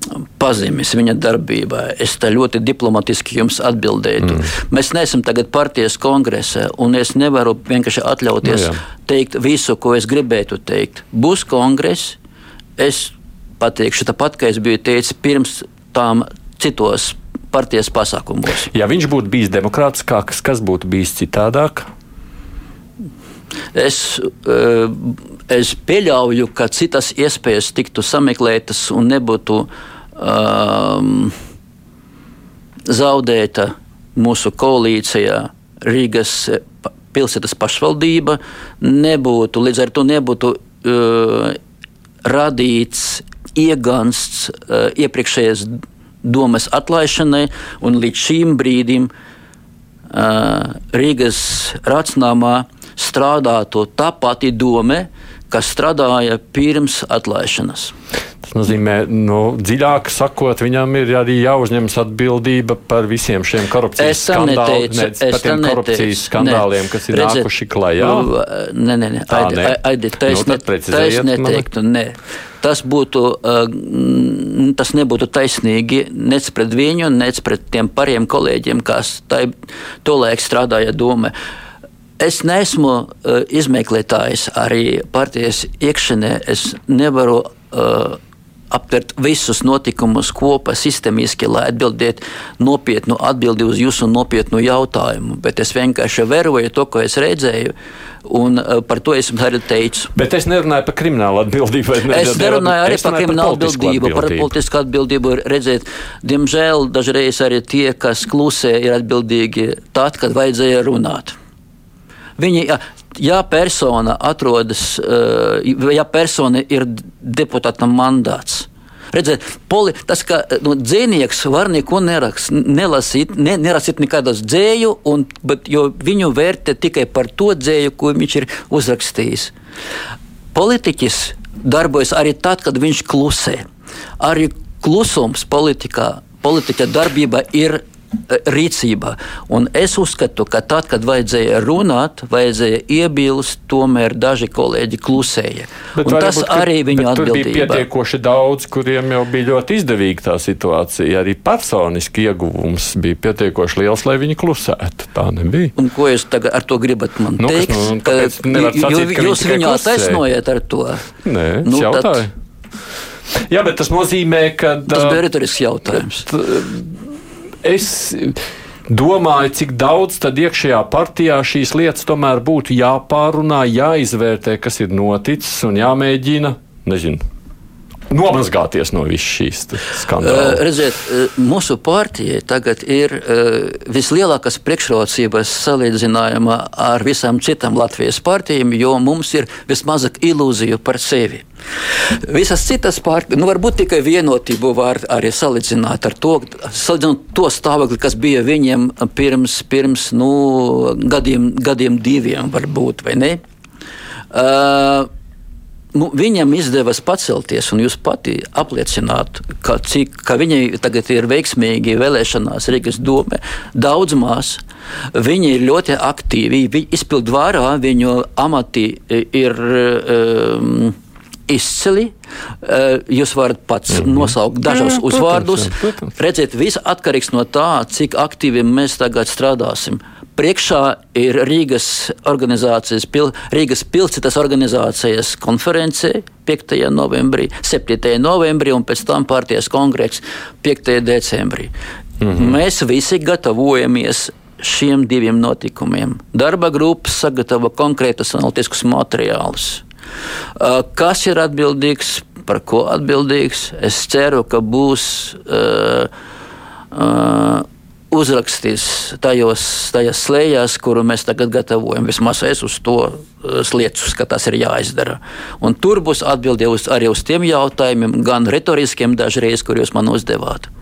pazīmes viņa darbībā. Es tā ļoti diplomatiski jums atbildētu. Mm. Mēs neesam tagad partijas kongresā, un es nevaru vienkārši atļauties no, nu jā. teikt visu, ko es gribētu teikt. Būs kongress, es pateikšu tāpat, kā es biju teicis pirms tam citos partijas pasākumos. Ja viņš būtu bijis demokrātiskāks, kas būtu bijis citādāk? Es, eh, es pieļauju, ka citas iespējas tiktu sameklētas un nebūtu um, zaudēta mūsu koalīcijā Rīgas pilsētas pašvaldība, nebūtu līdz ar to nebūtu uh, radīts iegansts uh, iepriekšējais domas atlaišanai, un līdz šim brīdim uh, Rīgas racnāmā strādātu tā pati doma, kas strādāja pirms atlaišanas. Tas nozīmē, nu, dziļāk sakot, viņam ir arī jāuzņemas atbildība par visiem šiem korupcijas skandāliem, ne, par tiem korupcijas skandāliem, ne. kas ir Redzet, nākuši klajā. Nu, nē, nē, nē, Aidi, Aidi, tā es, nu, ne, tā es neteiktu, nē. Tas, būtu, tas nebūtu taisnīgi nec pret viņu, nec pret tiem pariem kolēģiem, kas tolaik strādāja domē. Es neesmu uh, izmeklētājs arī partijas iekšienē. Es nevaru uh, aptvert visus notikumus kopā sistemiski, lai atbildētu nopietnu atbildi uz jūsu nopietnu jautājumu. Bet es vienkārši vēroju to, ko es redzēju. Un uh, par to es arī teicu. Bet es nerunāju par kriminālu atbildību. Ne, es nerunāju arī par kriminālu atbildību, atbildību, par politisku atbildību. Redzēt, diemžēl dažreiz arī tie, kas klusē, ir atbildīgi tad, kad vajadzēja runāt. Viņi, ja persona atrodas, eh, ja persona ir deputāta mandāts. Redziet, poli, tas, ka nu, dzīsnieks var neko nerakst, nelasīt, ne, nerasīt nekādas dzēju, un, bet, jo viņu vērtē tikai par to dzēju, ko viņš ir uzrakstījis. Politiķis darbojas arī tad, kad viņš klusē. arī klusums politikā, politika darbība ir rīcībā. Un es uzskatu, ka tad, kad vajadzēja runāt, vajadzēja iebilst, tomēr daži kolēģi klusēja. Tas būt, arī viņu atbildība. Bija pietiekoši daudz, kuriem jau bija ļoti izdevīga tā situācija. Arī personiski ieguvums bija pietiekoši liels, lai viņi klusētu. Tā nebija. Un ko jūs tagad ar to gribat man nu, teikt? Nu, ka, sacīt, ka jūs viņu attaisnojat ar to? Nē, nu, jautāju. Tad... Jā, bet tas nozīmē, ka. Tas bija retorisks jautājums. T, es domāju, cik daudz tad iekšējā partijā šīs lietas tomēr būtu jāpārunā, jāizvērtē, kas ir noticis un jāmēģina, nezinu, nomazgāties no visas šīs skandāla. Uh, redziet, mūsu partijai tagad ir uh, vislielākās priekšrocības salīdzinājumā ar visām citām Latvijas partijām, jo mums ir vismazāk ilūziju par sevi. Visas citas partijas, nu, varbūt tikai vienotību var arī salīdzināt ar to, to stāvokli, kas bija viņiem pirms, pirms nu, gadiem, gadiem diviem, varbūt, vai ne? Uh, nu, viņam izdevās pacelties, un jūs pati apliecināt, ka, cik, ka viņai tagad ir veiksmīgi vēlēšanās Rīgas domē, daudz maz. Viņi ir ļoti aktīvi, viņi izpild vārā, viņu amati ir. Um, izcili. Uh, jūs varat pats mm -hmm. nosaukt dažus uzvārdus. Protams, protams. Redziet, viss atkarīgs no tā, cik aktīvi mēs tagad strādāsim. Uh, Priekšā ir Rīgas, pil, Rīgas pilsētas organizācijas konference 5. novembrī, 7. novembrī un pēc tam pārties kongress 5. decembrī. Mm -hmm. Mēs visi gatavojamies šiem diviem notikumiem. Darba grupas sagatavo konkrētus analītiskus materiālus. Kas ir atbildīgs, par ko atbildīgs? Es ceru, ka būs. Uh, uh, uzrakstīs tajos, tajās slēgās, kuru mēs tagad gatavojam. Vismaz es uz to sliecu, ka tas ir jāizdara. Un tur būs atbildi uz, arī uz tiem jautājumiem, gan retoriskiem dažreiz, kur jūs man uzdevāt.